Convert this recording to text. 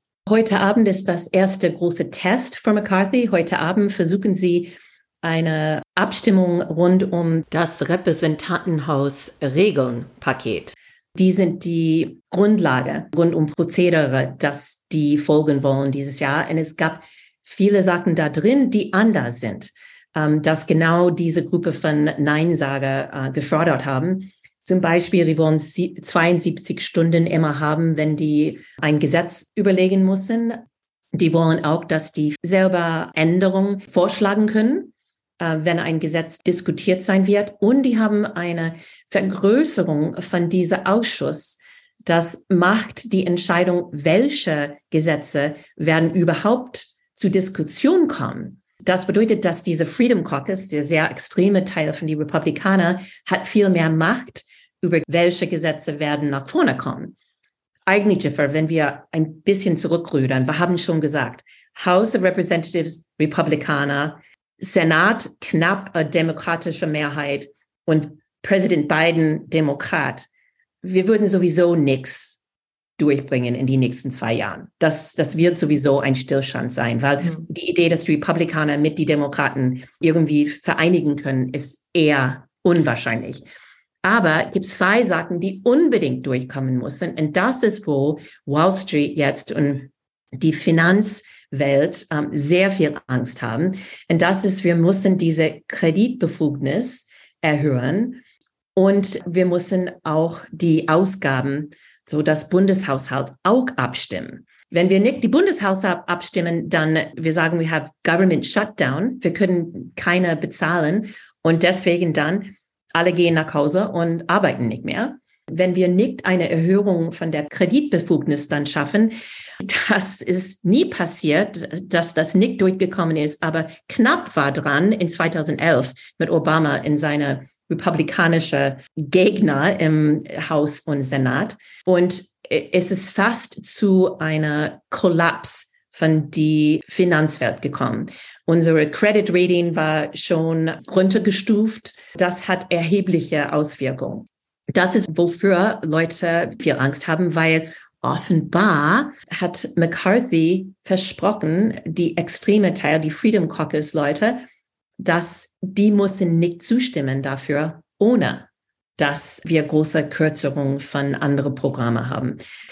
Heute Abend ist das erste große Test für McCarthy. Heute Abend versuchen sie eine Abstimmung rund um das Repräsentantenhaus-Regeln-Paket. Die sind die Grundlage rund um Prozedere, dass die folgen wollen dieses Jahr. Und es gab viele Sachen da drin, die anders sind, ähm, dass genau diese Gruppe von Neinsager äh, gefördert haben. Zum Beispiel, sie wollen 72 Stunden immer haben, wenn die ein Gesetz überlegen müssen. Die wollen auch, dass die selber Änderungen vorschlagen können äh, wenn ein Gesetz diskutiert sein wird. Und die haben eine Vergrößerung von dieser Ausschuss. Das macht die Entscheidung, welche Gesetze werden überhaupt zu Diskussion kommen. Das bedeutet, dass diese Freedom Caucus, der sehr extreme Teil von den Republikanern, hat viel mehr Macht über welche Gesetze werden nach vorne kommen. Eigentlich, Jiffer, wenn wir ein bisschen zurückrudern, wir haben schon gesagt, House of Representatives Republikaner, Senat knapp eine demokratische Mehrheit und Präsident Biden Demokrat. Wir würden sowieso nichts durchbringen in die nächsten zwei Jahren. Das, das wird sowieso ein Stillstand sein, weil mhm. die Idee, dass die Republikaner mit die Demokraten irgendwie vereinigen können, ist eher unwahrscheinlich. Aber es gibt zwei Sachen, die unbedingt durchkommen müssen. Und das ist, wo Wall Street jetzt und die Finanz Welt ähm, sehr viel Angst haben. Und das ist, wir müssen diese Kreditbefugnis erhöhen und wir müssen auch die Ausgaben, so das Bundeshaushalt auch abstimmen. Wenn wir nicht die Bundeshaushalt abstimmen, dann wir sagen, wir have government shutdown, wir können keine bezahlen und deswegen dann alle gehen nach Hause und arbeiten nicht mehr. Wenn wir nicht eine Erhöhung von der Kreditbefugnis dann schaffen, das ist nie passiert, dass das nicht durchgekommen ist, aber knapp war dran in 2011 mit Obama in seiner republikanische Gegner im Haus und Senat. Und es ist fast zu einer Kollaps von die Finanzwelt gekommen. Unsere Credit Rating war schon runtergestuft. Das hat erhebliche Auswirkungen. Das ist, wofür Leute viel Angst haben, weil offenbar hat McCarthy versprochen, die extreme Teil, die Freedom Caucus Leute, dass die müssen nicht zustimmen dafür, ohne dass wir große Kürzungen von anderen Programmen haben.